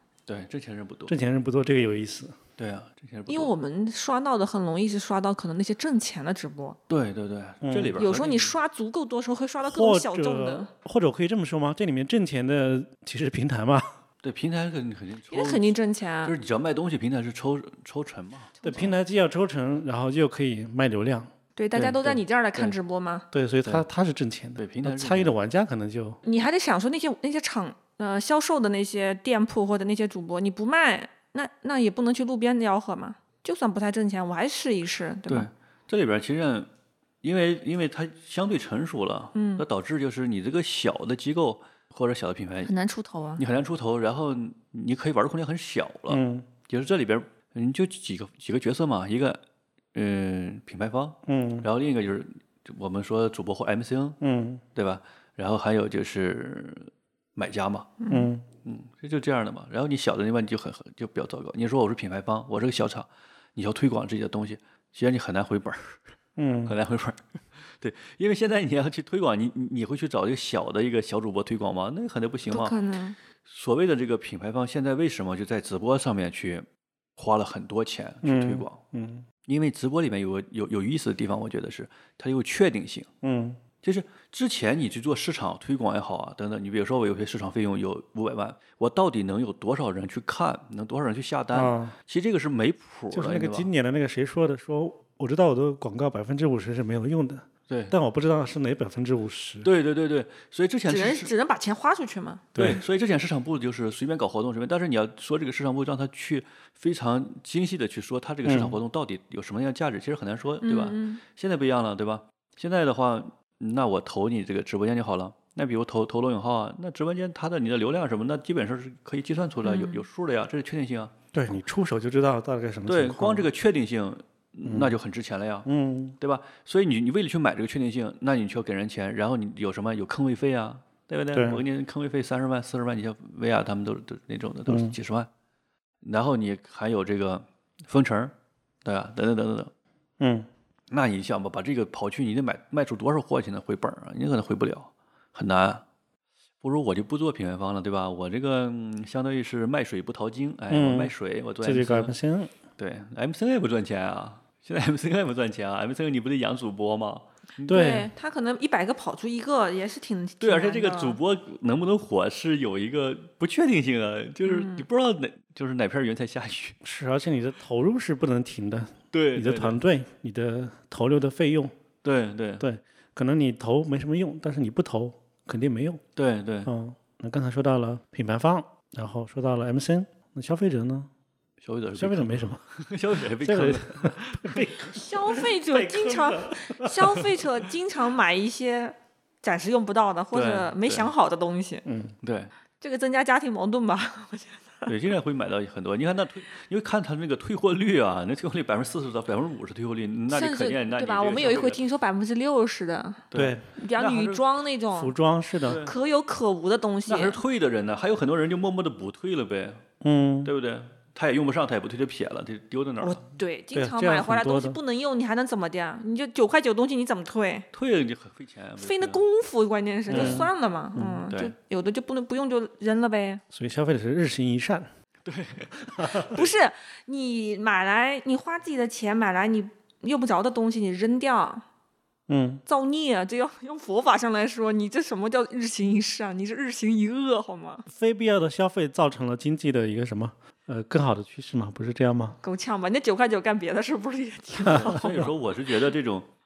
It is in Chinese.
对，挣钱的人不多。挣钱人不做这个有意思，对啊，挣钱人不多。因为我们刷到的很容易是刷到可能那些挣钱的直播，对对对，嗯这里边有和时候那你个刷足够多时候会刷到各或种小众者的，或者我可以这么说吗？这里面挣钱的其实是平台嘛，对平台肯定肯定抽因为，肯定挣钱啊就。是你只要卖东西，平台是抽抽成嘛。对，平台既要抽成，然后又可以卖流量，对，大家对都在对你这儿来看对直播吗？对，所以它它是挣钱的。对平台那是参与挣的玩家可能就你还得想说那些那些厂呃销售的那些店铺或者那些主播，你不卖，那那也不能去路边吆喝嘛。就算不太挣钱，我还试一试，对对吧？，这里边其实因为因为它相对成熟了，嗯，那导致就是你这个小的机构或者小的品牌，很难出头啊。你很难出头，然后你可以玩的空间很小了。嗯也就是这里边你就几个几个角色嘛，一个嗯、品牌方，嗯然后另一个就是我们说主播或 MCN 嗯对吧？然后还有就是买家嘛，嗯嗯，这就这样的嘛。然后你小的那边你就很很就比较糟糕。你说我是品牌方，我是个小厂，你要推广自己的东西，其实你很难回本儿，嗯很难回本儿。 对，因为现在你要去推广，你你你会去找一个小的一个小主播推广吗？那肯定不行不嘛。可能，所谓的这个品牌方，现在为什么就在直播上面去花了很多钱去推嗯广？嗯因为直播里面有个有有意思的地方，我觉得是它有确定性。嗯就是之前你去做市场推广也好啊，等等，你比如说我有些市场费用有五百万，我到底能有多少人去看，能多少人去下单？啊，其实这个是没谱的，就是那个对吧今年的那个谁说的，说我知道我的广告百分之五十是没有用的，对但我不知道是哪百分之五十。对对对对，所以之前只能是只能把钱花出去嘛。对，所以之前市场部就是随便搞活动随便，但是你要说这个市场部让他去非常精细的去说他这个嗯市场活动到底有什么样的价值，其实很难说，对吧？嗯现在不一样了，对吧？现在的话，那我投你这个直播间就好了。那比如投投罗永浩啊，那直播间它的你的流量什么，那基本上是可以计算出来有有数的呀，这是确定性啊。对你出手就知道大概什么对，情况。光这个确定性，那就很值钱了呀，嗯对吧？所以你你为了去买这个确定性，那你就要给人钱，然后你有什么有坑位费啊，对不对？对我给你坑位费三十万、四十万，你像薇娅他们都是都是那种的，都是嗯几十万。然后你还有这个分成儿，对吧？等等等等等。嗯那你想吧，把这个跑去，你得买卖出多少货才能回本儿啊？你可能回不了，很难。不如我就不做品牌方了，对吧？我这个、嗯相当于是卖水不淘金，哎，我嗯卖水，我做这就搞 MCN， M C N 对，MCN 也不赚钱啊。现在 MCN 也不赚钱啊，MCN 你不得养主播吗？对他可能一百个跑出一个也是挺对，挺而且这难个的主播能不能火是有一个不确定性的，就是嗯你不知道哪，就是哪片云彩下雨。 是，而且你的投入是不能停的，对，你的对团队、你的投流的费用，对对对，可能你投没什么用，但是你不投肯定没用。对对，嗯，那刚才说到了品牌方，然后说到了 M C N，那消费者呢？消费者是被消费者没什么，坑 消费者是被这坑个的，消费者经常消费者经常买一些暂时用不到的或对者没对想好的东西，嗯，对。这个增加家庭矛盾吧。对，现在会买到很多。你看那退，因为看他那个退货率啊，那退货率百分之四十到百分之五十退货率，那甚你至可见那对你吧？这个我们有一消回费者听说百分之六十的，对哦对，比方那还女是装那服种装是的，可有可无的东西那，还是退的人呢，还有很多人就默默的不退了呗，嗯，对不对？他也用不上，他也不退，就撇了，就丢在那儿我了。对经对常这样买回来很多东西的不能用，你还能怎么的呀？你就九块九东西你怎么退？退了就很费钱啊，费那对功夫，关键是就嗯算了嘛，嗯，对就有的就不能不用就扔了呗。所以消费者是日行一善，不是你买来你花自己的钱买来你用不着的东西你扔掉，嗯，造孽，啊这要 用佛法上来说，你这什么叫日行一善？你是日行一恶好吗？非必要的消费造成了经济的一个什么呃更好的趋势嘛，不是这样吗？够呛吧？你那九块九干别的事儿不是也挺 好？所以说，我是觉得这种